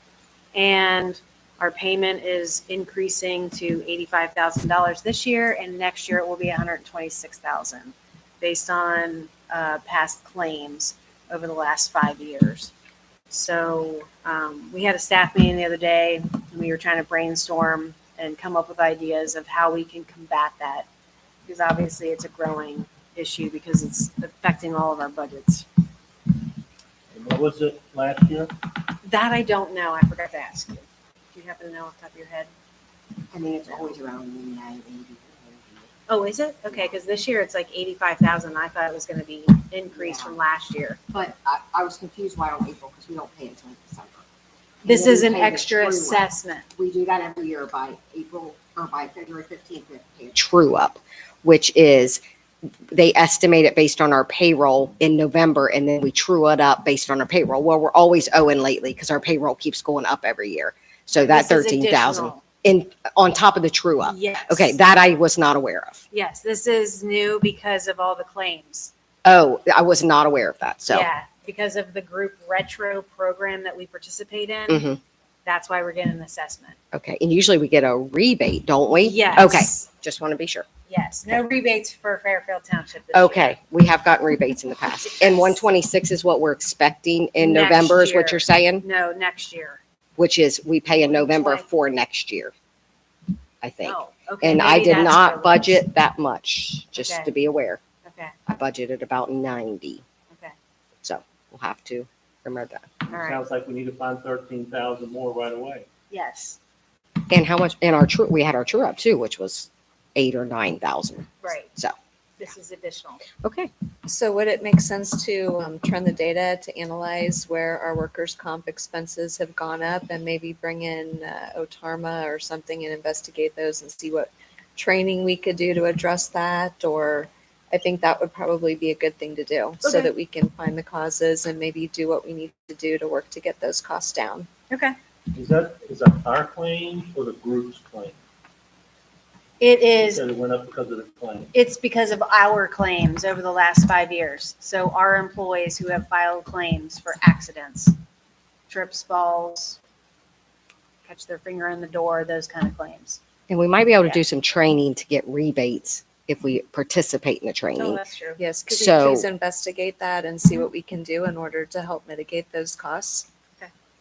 And our payment is increasing to eighty-five thousand dollars this year, and next year it will be $126,000 based on uh, past claims over the last five years. So um, we had a staff meeting the other day, and we were trying to brainstorm and come up with ideas of how we can combat that, because obviously it's a growing issue because it's affecting all of our budgets. And What was it last year? That I don't know. I forgot to ask you. Do you happen to know off the top of your head? I think it's always around midnight, maybe. Oh, is it? Okay, because this year it's like eighty-five thousand. I thought it was gonna be increased from last year. But I, I was confused why on April, because we don't pay until December. And This then is we an pay the extra true up. assessment. We do that every year by April, or by February fifteenth, we have to pay a true up, which is, they estimate it based on our payroll in November, and then we true it up based on our payroll. Well, we're always owing lately, because our payroll keeps going up every year. So that This is thirteen thousand, additional. in, on top of the true up. Yes. Okay, that I was not aware of. Yes, this is new because of all the claims. Oh, I was not aware of that, so. Yeah, because of the group retro program that we participate in. Mhm. That's why we're getting an assessment. Okay, and usually we get a rebate, don't we? Okay, Yes. just want to be sure. Yes, no rebates for Fairfield Township this year. Okay, we have gotten rebates in the past. And one twenty-six is what we're expecting in Next November, is what year. you're saying? No, next year. Which is, we pay in November Twenty. for next year, I think. Oh, okay. And I maybe did that's what it not was. budget that much, just Okay. to be aware. Okay, I budgeted about ninety, okay, so we'll have to remember that. all right. Sounds like we need to find thirteen thousand more right away. Yes, And how much, and our true, we had our true up too, which was eight or nine thousand, right. so, This is additional. okay. So would it make sense to um, trend the data to analyze where our workers' comp expenses have gone up and maybe bring in uh, OTARMA or something and investigate those and see what training we could do to address that? Or I think that would probably be a good thing to do so Okay. that we can find the causes and maybe do what we need to do to work to get those costs down. Okay. Is that, is that our claim or the group's claim? It It is said it went up because of the claim. It's because of our claims over the last five years. So our employees who have filed claims for accidents, trips, falls, catch their finger in the door, those kind of claims. And we might be able to Yeah. do some training to get rebates if we participate in the training. Oh, that's true. Yes, could you So- please investigate that and see what we can do in order to help mitigate those costs?